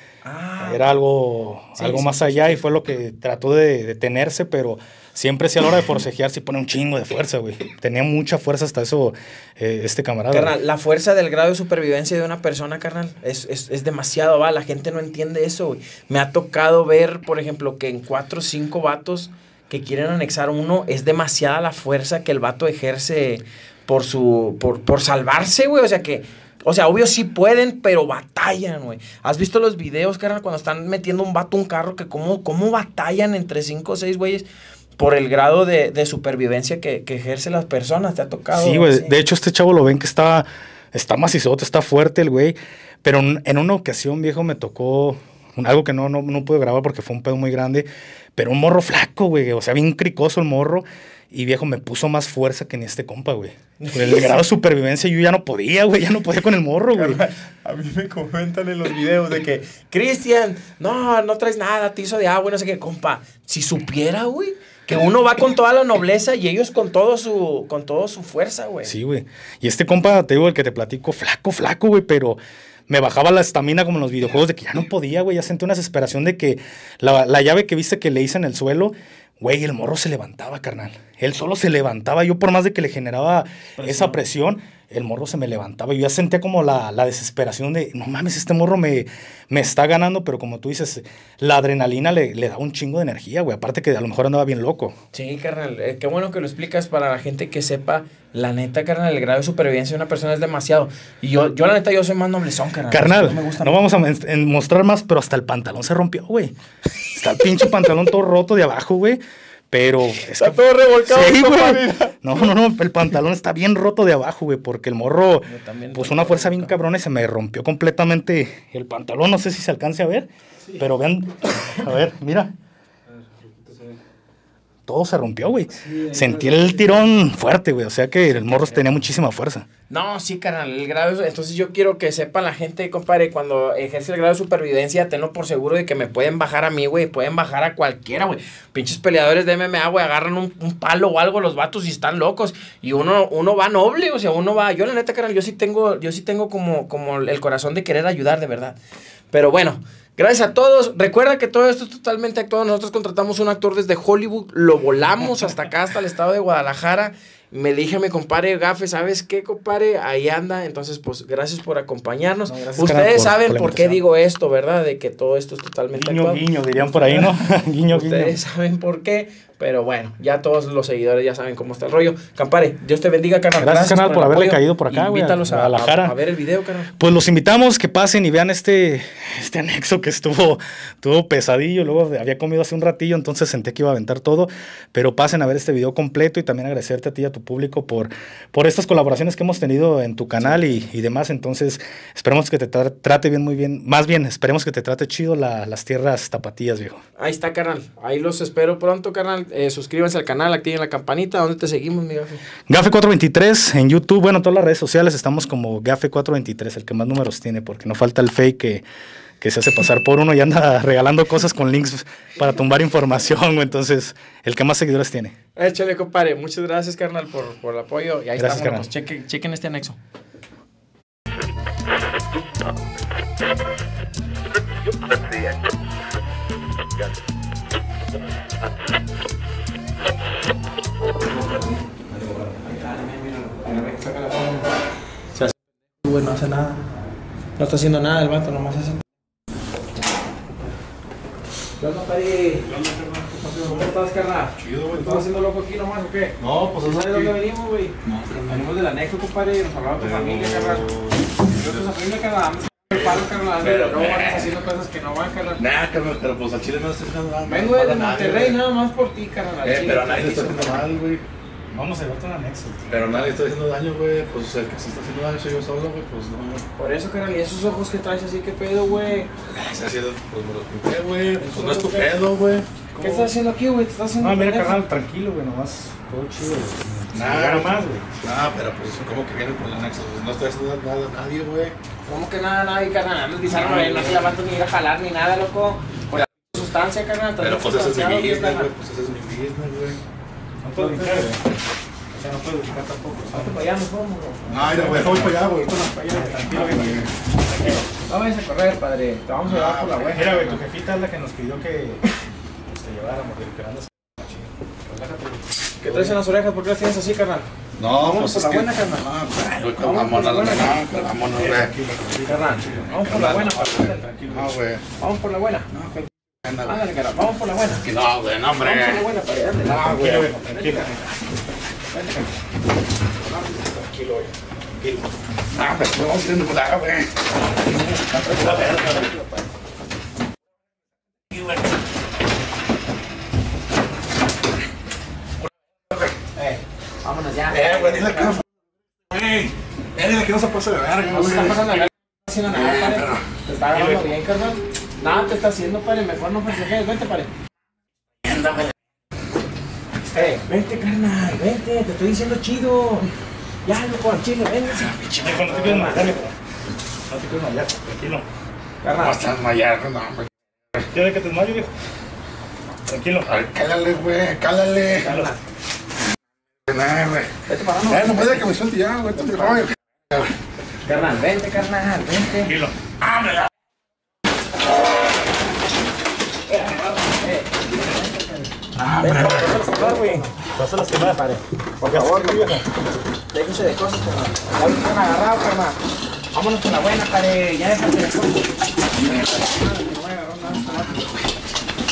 Ah, era algo, Sí, algo sí, más allá y fue lo que trató de detenerse, pero siempre sí a la hora de forcejear sí pone un chingo de fuerza, güey. Tenía mucha fuerza hasta eso eh, este camarada. Carnal, la fuerza del grado de supervivencia de una persona, carnal, es, es, es demasiado, va. La gente no entiende eso, güey. Me ha tocado ver, por ejemplo, que en cuatro o cinco vatos que quieren anexar uno, es demasiada la fuerza que el vato ejerce por su. por, por salvarse, güey. O sea que. O sea, obvio sí pueden, pero batallan, güey. ¿Has visto los videos, carnal, cuando están metiendo un vato un carro? Que cómo, cómo batallan entre cinco o seis güeyes por el grado de, de supervivencia que, que ejerce las personas. ¿Te ha tocado? Sí, güey. De hecho, este chavo lo ven que está, está macizote, está fuerte el güey. Pero en una ocasión, viejo, me tocó un- algo que no, no, no pude grabar porque fue un pedo muy grande. Pero un morro flaco, güey. O sea, bien cricoso el morro. Y viejo, me puso más fuerza que ni este compa, güey. Por el grado de supervivencia, yo ya no podía, güey. Ya no podía con el morro, güey. A mí me comentan en los videos de que, Cristian, no, no traes nada, te hizo de agua, no sé qué, compa. Si supiera, güey, que uno va con toda la nobleza y ellos con todo su, con todo su fuerza, güey. Sí, güey. Y este compa, te digo, el que te platico, flaco, flaco, güey, pero me bajaba la estamina como en los videojuegos de que ya no podía, güey. Ya sentí una desesperación de que la, la llave que viste que le hice en el suelo, güey, el morro se levantaba, carnal. Él solo se levantaba. Yo, por más de que le generaba esa presión, el morro se me levantaba. Yo ya sentía como la, la desesperación de, no mames, este morro me, me está ganando, pero como tú dices, la adrenalina le, le da un chingo de energía, güey. Aparte que a lo mejor andaba bien loco. Sí, carnal, eh, qué bueno que lo explicas para la gente que sepa, la neta, carnal, el grado de supervivencia de una persona es demasiado. Y yo, yo la neta, yo soy más noblezón, carnal. Carnal, Eso me gusta no vamos a mostrar más, pero hasta el pantalón se rompió, güey. Está el pinche pantalón todo roto de abajo, güey. Pero es Está que- todo revolcado, Sí, güey. No, no, no, el pantalón está bien roto de abajo, güey, porque el morro puso una fuerza bien cabrona y se me rompió completamente el pantalón. No sé si se alcance a ver, pero vean, a ver, mira. Todo se rompió, güey. Sentí el tirón fuerte, güey. O sea que el morro tenía muchísima fuerza. No, sí, carnal, el grado de- Entonces yo quiero que sepa la gente, compadre, cuando ejerce el grado de supervivencia, tenlo por seguro de que me pueden bajar a mí, güey. Pueden bajar a cualquiera, güey. Pinches peleadores de MMA, güey, agarran un, un palo o algo los vatos y están locos. Y uno, uno va noble, o sea, uno va... Yo la neta, carnal, yo sí tengo, yo sí tengo como, como el corazón de querer ayudar, de verdad. Pero bueno, gracias a todos. Recuerda que todo esto es totalmente actuado. Nosotros contratamos un actor desde Hollywood, lo volamos hasta acá, hasta el estado de Guadalajara. Me dije a mi compadre Gafe, ¿sabes qué, compadre? Ahí anda. Entonces, pues, gracias por acompañarnos. No, gracias, Ustedes por- saben por qué digo esto, ¿verdad? De que todo esto es totalmente Guiño, actuado. guiño, dirían por ahí, ¿no? guiño, guiño. Ustedes saben por qué, pero bueno, ya todos los seguidores ya saben cómo está el rollo. Campare, Dios te bendiga, carnal. Gracias, carnal, el por haberle apoyo. caído por acá, Invítalos a, a, a ver el video, carnal. Pues los invitamos que pasen y vean este, este anexo que estuvo, estuvo pesadillo. Luego había comido hace un ratillo, entonces senté que iba a aventar todo. Pero pasen a ver este video completo y también agradecerte a ti y a tu público por, por estas colaboraciones que hemos tenido en tu canal y, y demás. Entonces, esperemos que te tra- trate bien, muy bien. Más bien, esperemos que te trate chido la- las tierras tapatías, viejo. Ahí está, carnal. Ahí los espero pronto, carnal. Eh, suscríbanse al canal, activen la campanita. ¿Dónde te seguimos, mi gafe? Gafe423 en YouTube, bueno, en todas las redes sociales estamos como Gafe423, el que más números tiene, porque no falta el fake que, que se hace pasar por uno y anda regalando cosas con links para tumbar información, entonces el que más seguidores tiene. Échale, compadre. Muchas gracias, carnal, por, por el apoyo. Y ahí Gracias, estamos. carnal. pues, chequen, chequen este anexo. Se hace, güey, no hace nada. No está haciendo nada el vato, nomás hace. ¿Qué onda, Pari? ¿Cómo estás, carnal? Chido, güey. ¿Estás haciendo loco aquí nomás o qué? No, pues ¿Sabes es de dónde venimos, güey? Venimos del anexo, compadre, nos hablaba tu familia, carnal. Yo tu familia, carnal, palo, carnal, Pero- no andas haciendo cosas que no van, carnal. Nah, carnal, pero pues al chile no estoy haciendo nada. Vengo nadie, Monterrey, nada más por ti, carnal. al Eh, pero a nadie le está haciendo mal, güey. Vamos a llevarte un anexo. Pero nadie está haciendo daño, güey. Pues el que se está haciendo daño soy yo solo, güey. Pues no. Por eso, carnal, y esos ojos que traes así, ¿qué pedo, güey? Se ha sido, pues me los pinté, güey. Pues no es tu pedo, güey. ¿Qué estás haciendo aquí, güey? ¿Te estás haciendo No, mira, pendejo? carnal, tranquilo, güey, nomás todo chido. Nada más, güey. Ah, pero pues como que viene por el anexo. Pues no estoy haciendo nada a nadie, güey. ¿Cómo que nada, nadie, carnal? Güey, no se levantas ni ir a jalar ni nada, loco. Por la sustancia, carnal. Pero pues ese es mi sustanciado, ¿qué, business, güey. Pues ese es mi business, güey. No puedo brincar. O sea, no puedo brincar tampoco. Vete para allá, mejor, mejor. No, mira, güey, voy para allá, güey. Ahorita no, para allá. Tranquilo, Ah. No vayas a correr, padre. Te vamos a llevar por la web. Mira, güey, tu jefita es la que nos pidió que pues, te lleváramos, que andas Relájate, güey. ¿Qué traes en las orejas? ¿Por qué las tienes así, carnal? No, Vámonos pues por la buena, carnal. No, pues, vámonos, por la no, buena. Carnal, vamos por la buena. No. Vamos por la buena. Güey. Güey. Ándale, vamos por la buena. No, güey, no, hombre. Vamos por la buena. No, güey. Tranquilo, Tranquilo, güey. No, pero no vamos a ir güey. Eh, vámonos ya. Eh, güey, dile que no... Güey, eh, dile que no se pase de verga, No se está güey. pasando nada. No está haciendo nada, Eh, padre. pero- Te está agarrando bien, carnal. Nada te está haciendo, padre. Mejor no festejes. Vente, padre. Eh, vente, carnal. Vente. Te estoy diciendo chido. Ya, loco, al chile, vente. Viejo, no te quieres mallar, viejo. No te quieres mallar, tranquilo. No Carnal. estás mayar, no, güey. ¿Quieres que te desmayo, viejo? Tranquilo. A ver, cálale, güey, cálale. Carnal. Nah, güey. Vete para Eh, no digas que me suelte ya, güey. Carnal, vente, carnal. Vente. Tranquilo. Eh, Ah, vente, hombre. vamos a jugar, güey. Vas a lastimar. Pare. Por favor, loco. Déjese de cosas, carnal. Ya lo están agarrado, carnal. Vámonos con la buena, pare. Ya déjate de cosas.